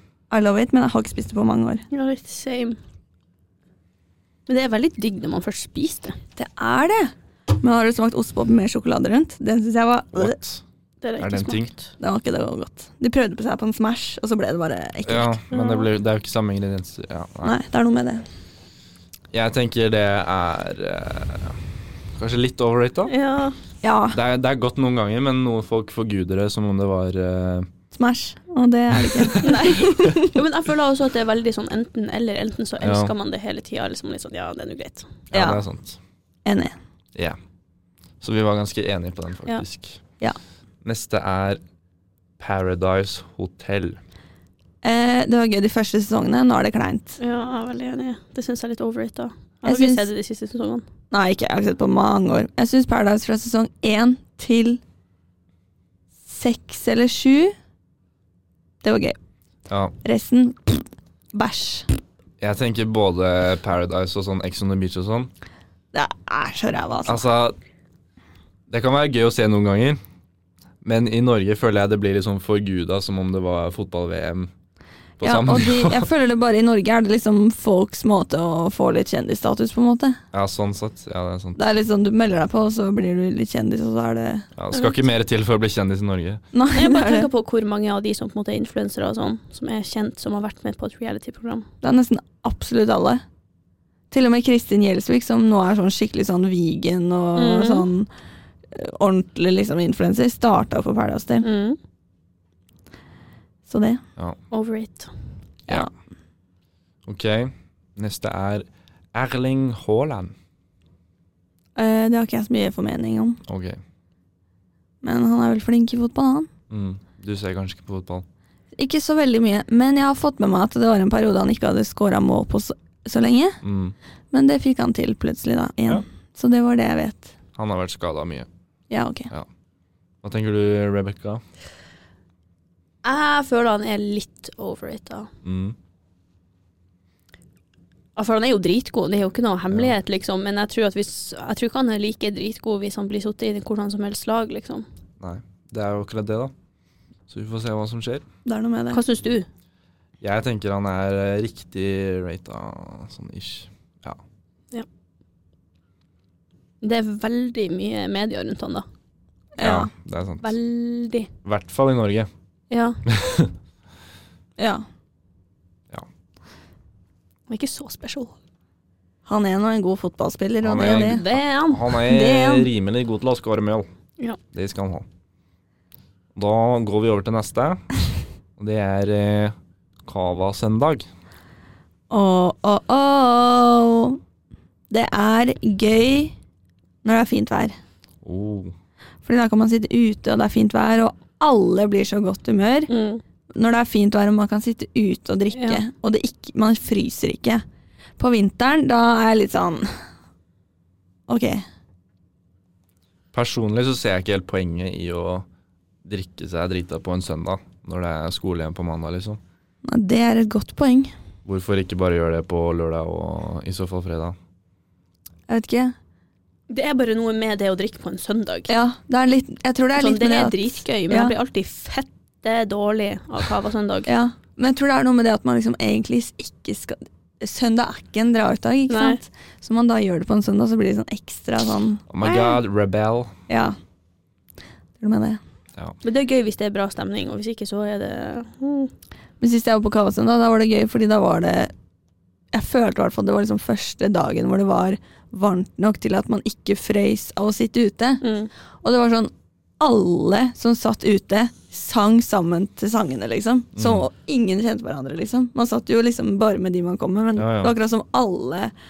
I love it, men jeg har ikke spist det på mange år. Ja, litt same. Men det er veldig digg når man først spiser det. Det er det. Men har du smakt ostepop med sjokolade rundt? Den synes jeg var... What? Det har jeg Er ikke det en ting? smakt. Det var ikke det var godt. De prøvde på seg på en Smash, og så ble det bare ekkelt. Ja, men det, blir, det er jo ikke samme ingredienser. Ja, nei. Nei, det er noe med det. Jeg tenker det er eh, kanskje litt overrated. Ja. Ja, Det er, det er godt noen ganger, men noen folk forguder det som om det var eh, Smash. Og det er det ikke. Nei. Jo, men jeg føler også at det er veldig sånn enten eller. Enten så Ja. elsker man det hele tida, eller så er man litt sånn ja, det er nå greit. ja, Ja. det er sant. Enig. Ja. Så vi var ganske enige på den, Ja. faktisk. Ja. Neste er Paradise Hotel. Eh, det var gøy de første sesongene, nå er det kleint. Ja, jeg er veldig enig. Det syns jeg er litt overrated. Jeg Jeg har ikke syns- sett det de siste sesongene. Nei, ikke jeg har ikke sett på mange år. Jeg syns Paradise fra sesong én til seks eller sju Det var gøy. Ja, Resten pff, bæsj. jeg tenker både Paradise og sånn Ex on the Beach og sånn. Det er så ræva, altså. Altså, det kan være gøy å se noen ganger, men i Norge føler jeg det blir litt sånn forguda som om det var fotball-VM på Ja, samme og de, måte. jeg føler det bare i Norge er det liksom folks måte å få litt kjendisstatus, på en måte. Ja, sånn sett. Ja, det er sant. Det er litt sånn du melder deg på, og så blir du litt kjendis, og så er det Ja, det skal ikke mer til for å bli kjendis i Norge. Nei, Jeg det bare er, tenker det. på hvor mange av de som på en måte er influensere og sånn, som er kjent, som har vært med på et reality-program. det er nesten absolutt alle. Til og med Kristin Gjelsvik, som nå er sånn skikkelig sånn vegan og Mhm. sånn eh, ordentlig liksom influenser, starta på Paradise Hotel. Mm. Så det. Over it. Ja. Ok, neste er Erling Haaland. Eh, det har ikke jeg så mye formening om, Ok, men han er vel flink i fotball, han. mm. du ser kanskje ikke på fotball. Ikke så veldig mye, men jeg har fått med meg at det var en periode han ikke hadde scora mål på så, så lenge. Mm. Men det fikk han til plutselig, da. Igjen. Ja. Så det var det jeg vet. Han har vært skada mye. Ja, ok. Hva tenker du, Rebekka? Jeg føler han er litt overrated. Mm. Ja, For Altså, han er jo dritgod, det er jo ikke noe hemmelighet, liksom. Men jeg tror, at hvis, jeg tror ikke han er like dritgod hvis han blir sittet i hvordan som helst lag, liksom. Nei, det er jo akkurat det, da. Så vi får se hva som skjer. Det er noe med det. Hva syns du? Jeg tenker han er eh, riktig rata, sånn ish. Det er veldig mye medier rundt han, da. Ja. det er sant. Veldig. I hvert fall i Norge. Ja. ja. Han er ikke så special. Han er nå en god fotballspiller, Han og det er er det. en- Det er han. Han Det er er han. rimelig god til å skåre mål. Ja. Det skal han ha. Da går vi over til neste. Og Det er eh, Cava søndag. Åh, åh, åh. Det er gøy når det er fint vær. Oh. Fordi da kan man sitte ute, og det er fint vær, og alle blir så godt humør. Mm. Når det er fint vær og man kan sitte ute og drikke, Ja. og det ikke, man fryser ikke. På vinteren, da er jeg litt sånn Ok. Personlig så ser jeg ikke helt poenget i å drikke seg drita på en søndag når det er skole igjen på mandag, liksom. Nei, Det er et godt poeng. Hvorfor ikke bare gjøre det på lørdag og i så fall fredag? Jeg vet ikke. Det er bare noe med det å drikke på en søndag. Ja, det er litt, jeg tror det er Sånn, litt det med er at- dritgøy, men ja. jeg blir alltid fette dårlig av Cava søndag. Ja, men jeg tror det er noe med det at man liksom egentlig ikke skal Søndag er ikke en dra-ut-dag, ikke Nei. sant? Så man da gjør det på en søndag, så blir det sånn ekstra sånn Oh my god, rebel. Ja. Det er noe med det. Men det er gøy hvis det er bra stemning, og hvis ikke så er det mm. Men sist jeg var på Kavasøndag, da var det gøy, fordi da var det Jeg følte i hvert fall det var liksom første dagen hvor det var varmt nok til at man ikke frøys av å sitte ute. Mm. Og det var sånn alle som satt ute, sang sammen til sangene, liksom. Som Mm. ingen kjente hverandre, liksom. Man satt jo liksom bare med de man kom med, men Ja, ja. det var akkurat som alle.